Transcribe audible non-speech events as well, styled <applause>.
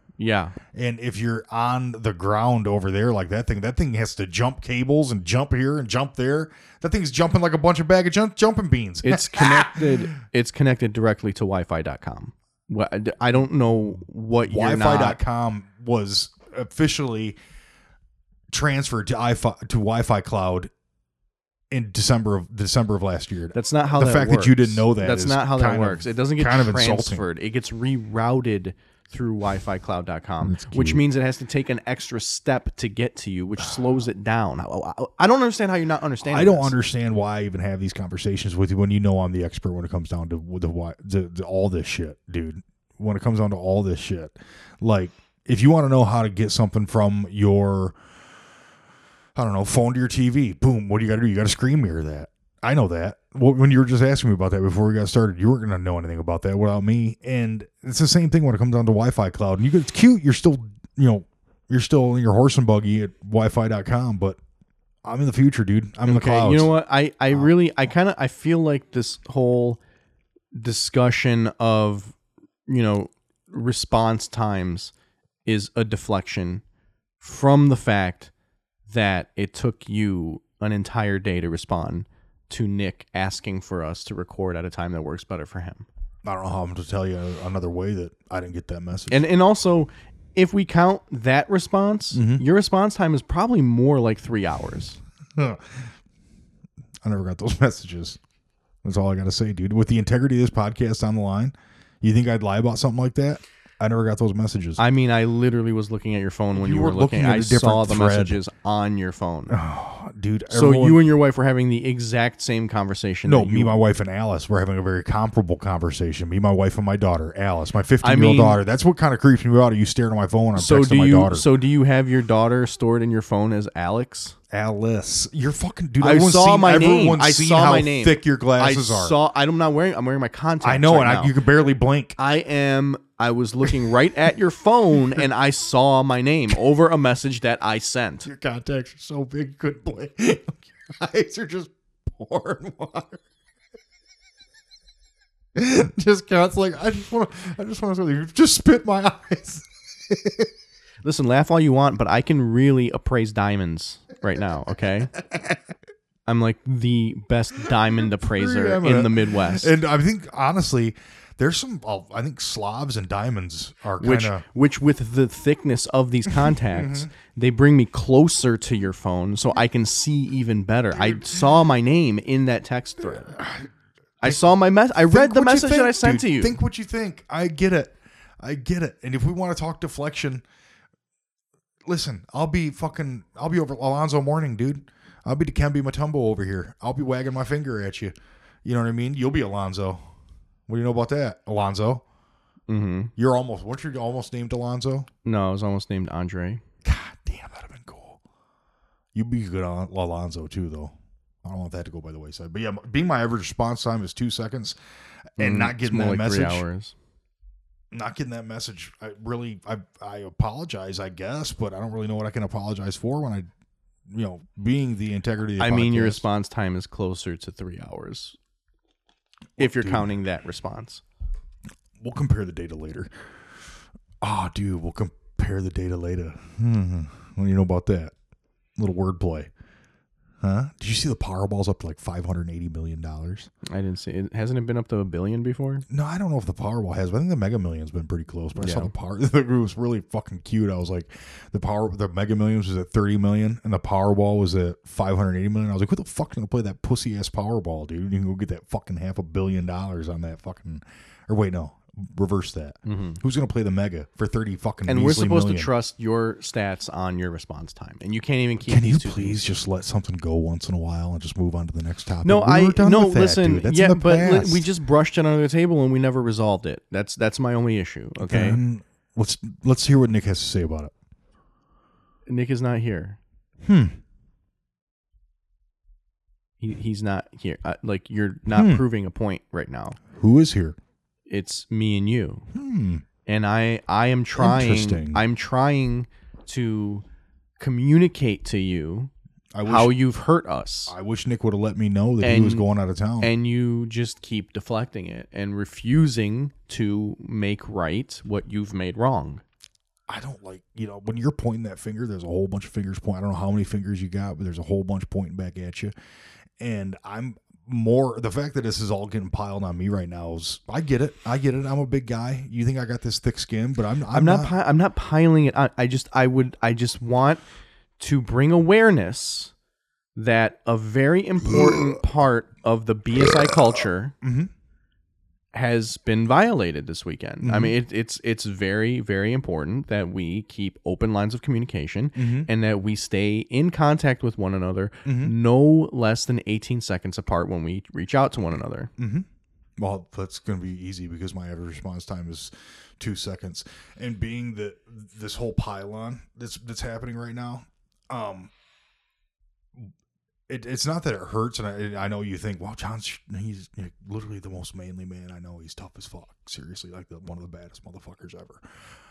Yeah. and if you're on the ground over there, like that thing, that thing has to jump cables and jump here and jump there. That thing's jumping like a bunch of bag of jump, jumping beans. <laughs> It's connected. it's connected directly to Wi-Fi.com. Wha- I don't know what you're not. Wi-Fi.com was officially transferred to Wi-Fi to Wi-Fi cloud in December of December of last year. That's not how The that fact that you works. didn't know that That's is not how that kind of- works. It doesn't get kind of insulting. transferred. It gets rerouted through WiFiCloud.com, That's which cute. Ah. means it has to take an extra step to get to you, which slows it down. I, I- I don't understand how you're not understanding. I don't this. understand why I even have these conversations with you when you know I'm the expert when it comes down to the why the, the all this shit, dude. When it comes down to all this shit, like if you want to know how to get something from your, I don't know, phone to your TV, boom. What do you got to do? You got to screen mirror that. I know that. Well, when you were just asking me about that before we got started, you weren't going to know anything about that without me. And it's the same thing when it comes down to Wi-Fi cloud. And you, it's cute. You're still, you know, you're still in your horse and buggy at Wi-Fi.com, but I'm in the future, dude. I'm in the Okay, clouds. you know what? I I really I kind of I feel like this whole discussion of you know response times is a deflection from the fact that it took you an entire day to respond to Nick asking for us to record at a time that works better for him. I don't know how I'm to tell you another way that I didn't get that message. And and also if we count that response, your response time is probably more like 3 hours. <laughs> I never got those <laughs> messages. That's all I got to say, dude. With the integrity of this podcast on the line, you think I'd lie about something like that? I never got those messages. I mean, I literally was looking at your phone when you, were, looking. at I a different saw the thread. messages on your phone. dude, so everyone- you and your wife were having the exact same conversation. No, that me, you- my wife, and Alice were having a very comparable conversation. Me, my wife, and my daughter, Alice, my 15 I year old mean- daughter. That's what kind of creeps me out. Are you staring at my phone? I'm So texting do my you? daughter. So do you have your daughter stored in your phone as Alex? Alice, you're fucking dude. I everyone's saw seen- my name. everyone's I seen saw how my name. Thick your glasses I are. saw. I'm not wearing. I'm wearing my contacts. I know, right and now. I, you could barely blink. I am. I was looking right at your phone, and I saw my name over a message that I sent. <laughs> Your contacts are so big, you couldn't blink. <laughs> your eyes are just pouring water. <laughs> just counts like I just want. to. I just want to. Just spit my <laughs> eyes. Listen, laugh all you want, but I can really appraise diamonds right now, <laughs> okay? I'm like the best diamond appraiser in the Preeminent. Midwest. And I think honestly, there's some. uh, I think Slavs and diamonds are <laughs> kind which of. which with the thickness of <laughs> these contacts, Mm-hmm. they bring me closer to your phone so I can see even better. I saw my name in that text thread. I saw my mess I read the message that I sent to you. Think what you think. I get it. I get it. And if we want to talk deflection, listen, I'll be fucking. I'll be over Alonzo Morning, dude. I'll be Dikembe Matumbo over here. I'll be wagging my finger at you. You know what I mean? You'll be Alonzo. What do you know about that, Alonzo? hmm You're almost. Weren't you almost named Alonzo? No, I was almost named Andre. God damn, that'd have been cool. You'd be good on Alonzo too, though. I don't want that to go by the wayside. But yeah, being my average response time is two seconds, and Mm, not it's getting more that like message. Three hours. Not getting that message. I really, I, I apologize, I guess, but I don't really know what I can apologize for when I, you know, being the integrity. Of the I mean, your podcast. response time is closer to three hours if you're counting that response. We'll compare the data later. Ah, dude, we'll compare the data later. Hmm. What do you know about that? Little wordplay, huh? Did you see the Powerball's up to like five hundred eighty million dollars? I didn't see it. Hasn't it been up to a billion before? No, I don't know if the Powerball has, but I think the Mega Millions been pretty close. But I saw Yeah. the Power. <laughs> It was really fucking cute. I was like, the Power, the Mega Millions was at thirty million, and the Powerball was at five hundred eighty million. I was like, who the fuck's gonna play that pussy ass Powerball, dude? You can go get that fucking half a billion dollars on that fucking. Or wait, no, reverse that. Who's gonna play the Mega for thirty fucking? Mm-hmm. And we're measly supposed million? to trust your stats on your response time, and you can't even keep Can these you two. please just let something go once in a while and just move on to the next topic? No, We I were done no. with that, listen, dude. That's in yeah, the but li- past. we just brushed it under the table and we never resolved it. That's that's my only issue. Okay, Then let's let's hear what Nick has to say about it. Nick is not here. Hmm. He, he's not here. Uh, like you're not Hmm. proving a point right now. Who is here? It's me and you. Hmm. and I I am trying Interesting. I'm trying to communicate to you I wish how you've hurt us. I wish Nick would have let me know that he And- was going out of town. and you just keep deflecting it and refusing to make right what you've made wrong. I don't like, you know, when you're pointing that finger, there's a whole bunch of fingers point. I don't know how many fingers you got, but there's a whole bunch pointing back at you. And I'm more the fact that this is all getting piled on me right now is I get it. I get it. I'm a big guy. You think I got this thick skin, but I'm I'm, I'm not. not pi- I'm not piling it on. I just. I would. I just want to bring awareness that a very important part of the BSI culture Mhm. has been violated this weekend. I Mhm. mean, it, it's it's very very important that we keep open lines of communication Mhm. and that we stay in contact with one another, Mhm. no less than 18 seconds apart when we reach out to one another. Mm-hmm. Well, that's going to be easy because my average response time is two seconds. And being that this whole pylon that's that's happening right now, um, it, it's not that it hurts. And I, and I know you think, wow, John's he's literally the most manly man I know. He's tough as fuck. Seriously, like the, one of the baddest motherfuckers ever.